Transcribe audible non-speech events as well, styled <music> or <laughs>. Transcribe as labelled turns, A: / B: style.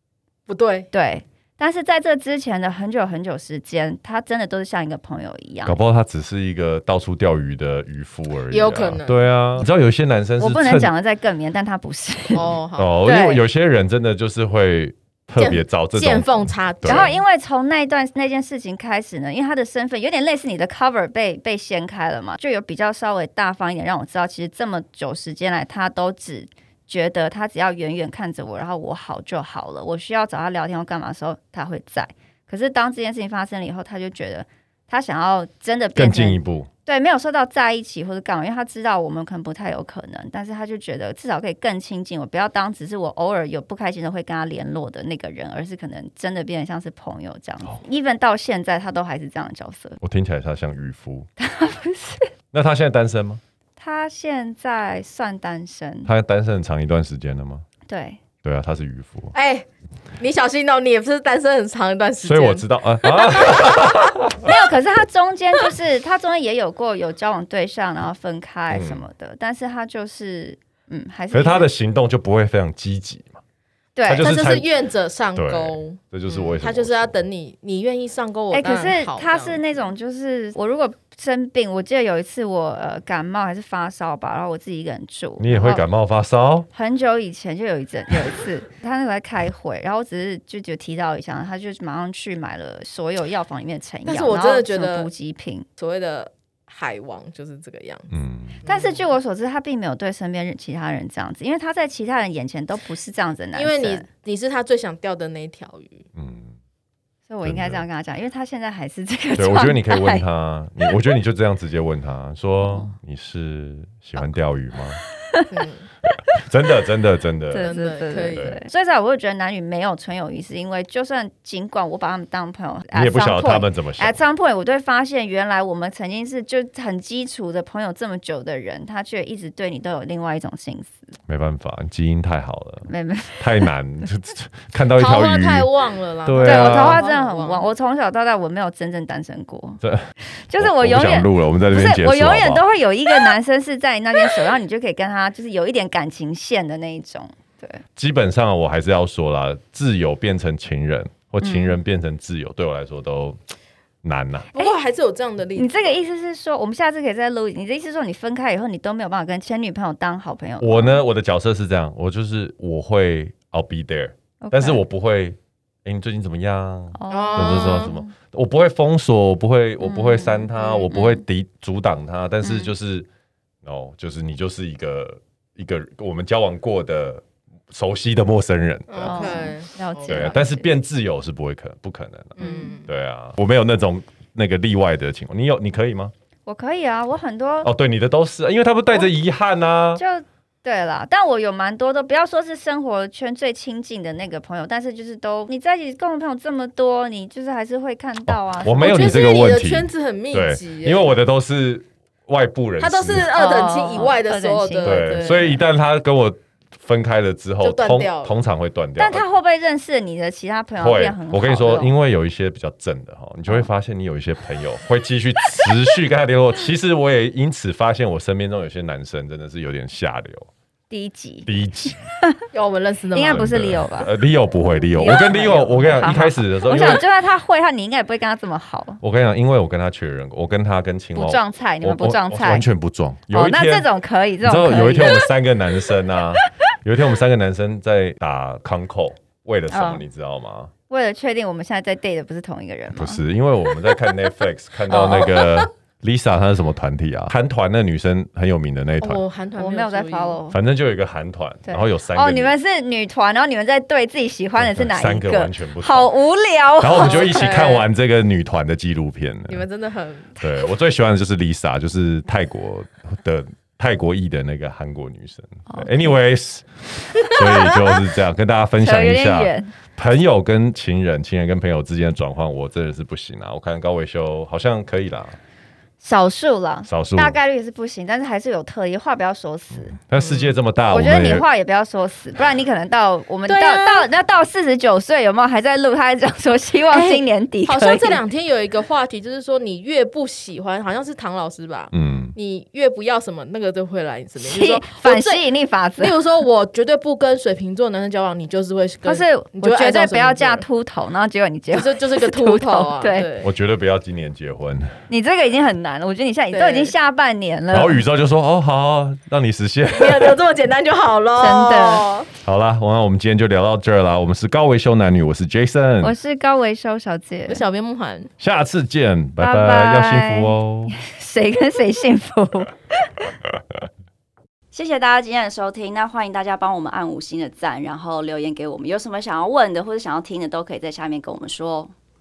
A: 不
B: <laughs>
A: 对？
C: 对。但是在这之前的很久很久时间，他真的都是像一个朋友一样
B: 搞，不好他只是一个到处钓鱼的渔夫而已、啊，
A: 也有可能
B: 对啊，你知道有些男生是
C: 我不能
B: 趁
C: 讲的再更绵，但他
B: <laughs>
C: 不是。
A: 哦，好，
B: 哦，因
C: 对
B: 为有些人真的就是会特别找这
A: 见
B: 种
A: 缝插针。
B: 对
C: 然后因为从那一段那件事情开始呢，因为他的身份有点类似你的 cover 被被掀开了嘛，就有比较稍微大方一点，让我知道其实这么久时间来，他都只觉得他只要远远看着我，然后我好就好了。我需要找他聊天或干嘛的时候，他会在。可是当这件事情发生了以后，他就觉得他想要真的
B: 更
C: 变成
B: 进一步，
C: 对，没有说到在一起或者干嘛，因为他知道我们可能不太有可能，但是他就觉得至少可以更亲近，我不要当只是我偶尔有不开心的会跟他联络的那个人，而是可能真的变得像是朋友这样
B: 哦
C: 子。even 到现在，他都还是这样的角色。
B: 我听起来他像渔夫，他不是？那他现在单身吗？
C: 他现在算单身，
B: 他单身很长一段时间了吗？ <laughs>
C: 对，
B: 对啊，他是渔夫，
A: 哎、你小心哦，你也不是单身很长一段时
B: 所
A: 间，
B: 以我知道啊啊，
C: 没有。可是他中间就是他中间也有过有交往对象，然后分开什么的，但是他就是嗯，还是
B: 嗯可是他的行动就不会非常积极嘛，
C: 对
B: 他就
A: 他
B: 是
A: 就
B: 才
A: 是愿者上
B: 对
A: 钩，
B: 这就是我为什么
A: 嗯他就是要等你，你愿意上钩我
C: 哎、
A: 当
C: 可
A: 然
C: 是
A: 好。
C: 他
A: 这
C: 是
A: 样
C: 那种，就是我如果生病，我记得有一次我呃感冒还是发烧吧，然后我自己一个人住，
B: 你也会。感冒发烧，
C: 很久以前就有一阵有一次，他那时候在开会，然后我只是就就提到一下，他就马上去买了所有药房里面的成药，
A: 但是我
C: 然后
A: 真的觉
C: 什么
A: 得
C: 补给品。
A: 所谓的海王就是这个样子。
B: 嗯，
C: 但是据我所知，他并没有对身边人其他人这样子，因为他在其他人眼前都不是这样子的男
A: 因
C: 生。
A: 为你，你是他最想钓的那一条
C: <laughs>
A: 鱼，
B: 嗯，
C: 所以我应该这样跟他讲，因为他现在还是这个
B: 对，
C: 状
B: 我
C: 态。
B: 觉得你可以问他，你我觉得你就这样直接问他说你是喜欢钓鱼吗？
A: 嗯，
B: 真的，真的，真的，
C: 对
A: 真的
C: 对
A: 可
C: 对
A: 以
C: 对，所以才我会觉得男女没有纯友谊，是因为就算尽管我把他们当朋友，
B: 你也不
C: at some
B: 晓得他
C: point-
B: 们怎么想
C: at。some point，我都会发现原来我们曾经是就很基础的朋友这么久的人，他却一直对你都有另外一种心思。
B: 没办法，基因太好了，
C: 没没，
B: 太难， <laughs> 就就看到一
A: 桃
B: 条
A: 花
B: 鱼，
A: 太旺了啦。
B: 对
C: 对
B: 啊
C: 我桃花真的很
A: 桃花
C: 旺，我从小到大我没有真正单身过
B: 对，
C: 就是
B: 我
C: 我永
B: 不想
C: 远。
B: 录了，我们在
C: 不
B: 这
C: 是
B: 边结，束
C: 我永远
B: 好不好
C: 都会有一个男生是在你那边守，然后你就可以跟他就是有一点感情线的那一种。对，
B: 基本上我还是要说啦，挚友变成情人或情人变成挚友，对我来说都难呐、
A: 不过还是有这样的例
C: 你
A: 子。
C: 这个意思是说，我们下次可以再录一集。你的意思是说，你分开以后，你都没有办法跟前女朋友当好朋友？
A: 嗯
B: 我呢，我的角色是这样，我就是我会 I'll be there，、
C: OK，
B: 但是我不会，哎、你最近怎么样？什
C: 哦，
B: 么什么什么，我不会封锁，我不会，我不会删他，
A: 嗯
B: 我不会抵阻挡他，但是
C: 嗯
B: 就是，哦，就是你就是一个一个我们交往过的熟悉的陌生人，
A: 嗯
C: 哦
A: OK，
C: 了解
B: 对
C: 了
B: 啊
C: 解，
B: 但是变挚友是不会可不可能的、
A: 嗯，
B: 对啊，我没有那种那个例外的情况，你有你可以吗？
C: 我可以啊，我很多
B: 哦，对，你的都是，因为他们带着遗憾啊，
C: 哦就对了，但我有蛮多都不要说是生活圈最亲近的那个朋友，但是就是都你在一起共同朋友这么多，你就是还是会看到啊。
B: 哦我没有
A: 我觉得
B: 这
A: 是
B: 个
A: 你
B: 问
A: 的
B: 题，
A: 圈子很密
B: 对，
A: 集耶，
B: 因为我的都是外部人士，
A: 他都是二等亲以外的所有的，
C: 哦
B: 对，所以一旦他跟我分开了之后，
A: 就断
B: 通
A: 掉了
B: 通常会断掉，啊
C: 但他会不会认识你的其他朋友
B: 会
C: 变很，好？
B: 我跟你说，
C: 为
B: 因为有一些比较正的哈，你就会发现你有一些朋
C: 嗯
B: 友会继续持续跟他联络。 <laughs> 其实我也因此发现，我身边中有些男生真的是有点下流、
C: 第一集
B: 低级。
A: 有我们认识的
C: 应该
A: 吗？
C: 不是
B: 真的
C: Leo 吧
B: 呃，Leo 不会，Leo，
C: Leo
B: 我跟
C: 不会
B: Leo，我跟你
C: 好
B: 讲，
C: 好
B: 一开始的时候，
C: 我
B: 因为
C: 想就算他会，他你应该也不会跟他这么好，
B: 我跟你讲，因为我跟他确认过，我跟他跟青蛙
C: 不撞菜，你
B: 我
C: 们不撞
B: 我我
C: 菜
B: 完。全不撞。有
C: 哦
B: 一，
C: 那这
B: 天，
C: 种可以，
B: 你
C: 这
B: 知道
C: 种可以。
B: 有一
C: <laughs>
B: 天我们三个男生啊，有一天我们三个男生在打 c o n c o 为了什么
C: 嗯
B: 你知道吗？
C: 为了确定我们现在在 date 的不是同一个人吗？哦
B: 不，是，因为我们在看
C: <laughs>
B: Netflix 看到那个 Lisa，她是什么团体啊？韩团那女生很有名的那一团，
A: 我哦韩团
C: 我没有在
A: 注意哦
C: follow。
B: 反正就有一个韩团，
C: 哦对
B: 然后有三个
C: 哦，
B: 女
C: 你们是女团，然后你们在对自己喜欢的是哪一
B: 三个完全不同
C: 好无聊
B: 然
C: 哦。
B: 后我们就一起看完这个女团的纪录片了。
A: 你们真的很
C: <laughs>
B: 对我最喜欢的就是 Lisa，就是泰国的泰国裔的那个韩国女生。
C: 哦
B: 对 Anyways，所以就是这样跟大家分
C: 扯
B: 享
C: <laughs> 有
B: 一
C: 点
B: 下
C: 远，
B: 朋友跟情人、情人跟朋友之间的转换，我真的是不行啊！我看高维修好像可以啦，
C: 少数了，
B: 少数。
C: 大概率是不行，但是还是有特例，话不要说死。
B: 但世界这么大，
C: 嗯我觉得
B: 啊们
C: 你
B: 也
C: 话也不要说死，不然你可能到我们到
A: 对啊
C: 到那到四十九岁有没有还在录？他还讲说希望今年底可以
A: 哎好像这两天有一个话题，就是说你越不喜欢，好像是唐老师吧，
B: 嗯，
A: 你越不要什么，那个都会来你身边。就是
C: 吸
A: 说
C: <laughs> <laughs> 反
A: 我最
C: 吸引力法则
A: <laughs> 例，如说，我绝对不跟水瓶座男生交往，你就是会跟，
C: 就是
A: 你就
C: <laughs> 我
A: 会
C: 绝
A: 爱上
C: 对
A: 水
C: 不要
A: 瓶座
C: 嫁
A: 人，
C: 秃头，然后结果你结
A: 就
C: 婚，
A: 是就是个
C: 秃
A: 秃
C: 头
A: 头啊，
C: 对
A: 对 <laughs>
B: 我绝对不要今年结婚。
C: 你这个已经很难了。我觉得你现在
A: 对
C: 都已经下半年了
B: 然，后宇宙就说：“哦，好啊，让你实现。 <laughs>
A: 没有没有这么简单就好了，
C: 真的。”
B: 好啦，那我们今天就聊到这儿啦。我们是高维修男女，我是 Jason，
C: 我是高维修小姐 <laughs>
A: 我，小编慕寒，
B: 下次见，拜
C: 拜拜
B: 要幸福哦。
C: 谁跟谁幸福？谢谢大家今天的收听，那欢迎大家帮我们按五星的赞，然后留言给我们，有什么想要问的或者想要听的，都可以在下面跟我们说哦。